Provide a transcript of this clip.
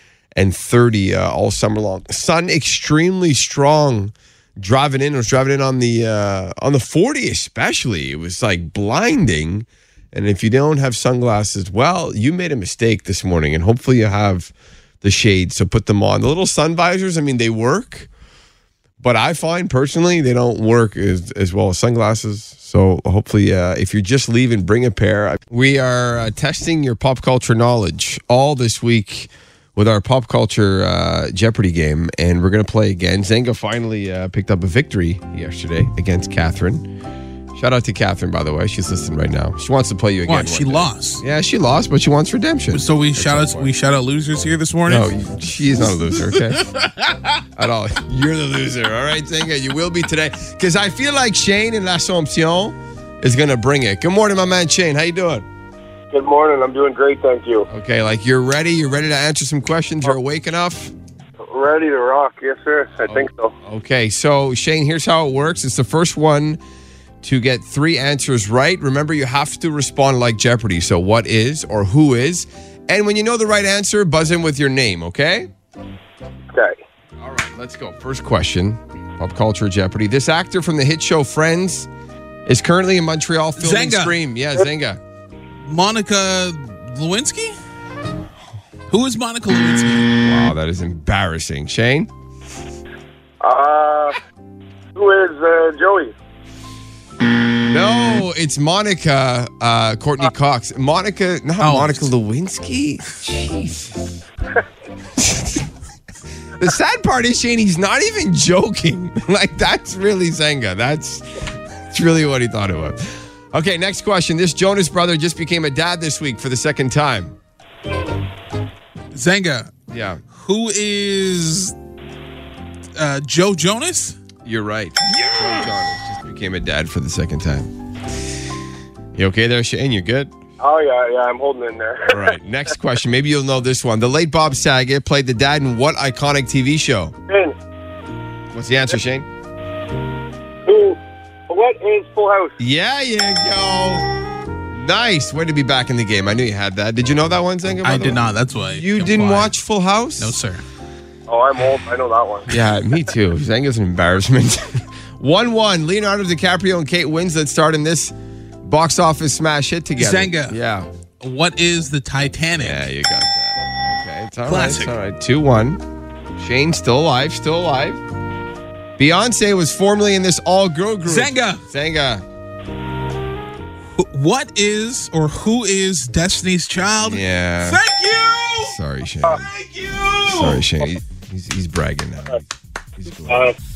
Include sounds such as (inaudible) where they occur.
and 30 uh, all summer long. Sun extremely strong driving in. I was driving in on the uh, on the forty, especially. It was like blinding. And if you don't have sunglasses, well, you made a mistake this morning. And hopefully, you have the shades, so put them on. The little sun visors. I mean, they work, but I find personally they don't work as as well as sunglasses. So hopefully, uh, if you're just leaving, bring a pair. We are uh, testing your pop culture knowledge all this week with our pop culture uh, Jeopardy game, and we're going to play again. Zenga finally uh, picked up a victory yesterday against Catherine. Shout out to Catherine, by the way. She's listening right now. She wants to play you again. What? She one day. lost. Yeah, she lost, but she wants redemption. So we shout out we shout out losers here this morning. No, you- she's not a loser, okay? (laughs) At all. You're the loser, all right, Zenga? You will be today. Because I feel like Shane in L'Assomption is going to bring it. Good morning, my man Shane. How you doing? Good morning. I'm doing great, thank you. Okay, like you're ready. You're ready to answer some questions. You're awake enough. Ready to rock, yes, sir. I think so. Okay, so Shane, here's how it works. It's the first one to get three answers right. Remember, you have to respond like Jeopardy. So, what is or who is? And when you know the right answer, buzz in with your name, okay? Okay. All right, let's go. First question Pop culture Jeopardy. This actor from the hit show Friends is currently in Montreal filming Zenga. Scream. Yeah, Zenga. Monica Lewinsky? Who is Monica Lewinsky? Wow, that is embarrassing. Shane? Uh, who is uh, Joey? No, it's Monica uh, Courtney Cox. Monica, not Oh. Monica Lewinsky. Jeez. (laughs) the sad part is, Shane, he's not even joking. (laughs) Like, that's really Zenga. That's, that's really what he thought it was. Okay, next question. This Jonas brother just became a dad this week for the second time. Zenga. Yeah, Who is uh, Joe Jonas? you're right. Joe Jonas just became a dad for the second time. You okay there, Shane? You good? Oh, yeah, yeah, I'm holding in (laughs) there. All right, next question. Maybe you'll know this one. The late Bob Saget played the dad in what iconic TV show? Shane, What's the answer, Shane? who, what is Full House? Yeah, you go. Nice. Way to be back in the game. I knew you had that. Did you know that one, Zenga? by I the did way? not. That's why. You I'm didn't blind. watch Full House? No, sir. Oh, I'm old. I know that one. Yeah, me too. Zenga's an embarrassment. (laughs) 1 1. Leonardo DiCaprio and Kate Winslet starred in this box office smash hit together. Zenga. Yeah. What is the Titanic? Yeah, you got that. Okay, it's all right. Classic. It's all right. Two one. Shane's still alive. Still alive. Beyonce was formerly in this all-girl group. Zenga. Zenga. Wh- What is or who is Destiny's Child? Yeah. Thank you. Sorry, Shane. Thank you. Sorry, Shane. He- He's, he's bragging now. He's he's (laughs) going. Uh,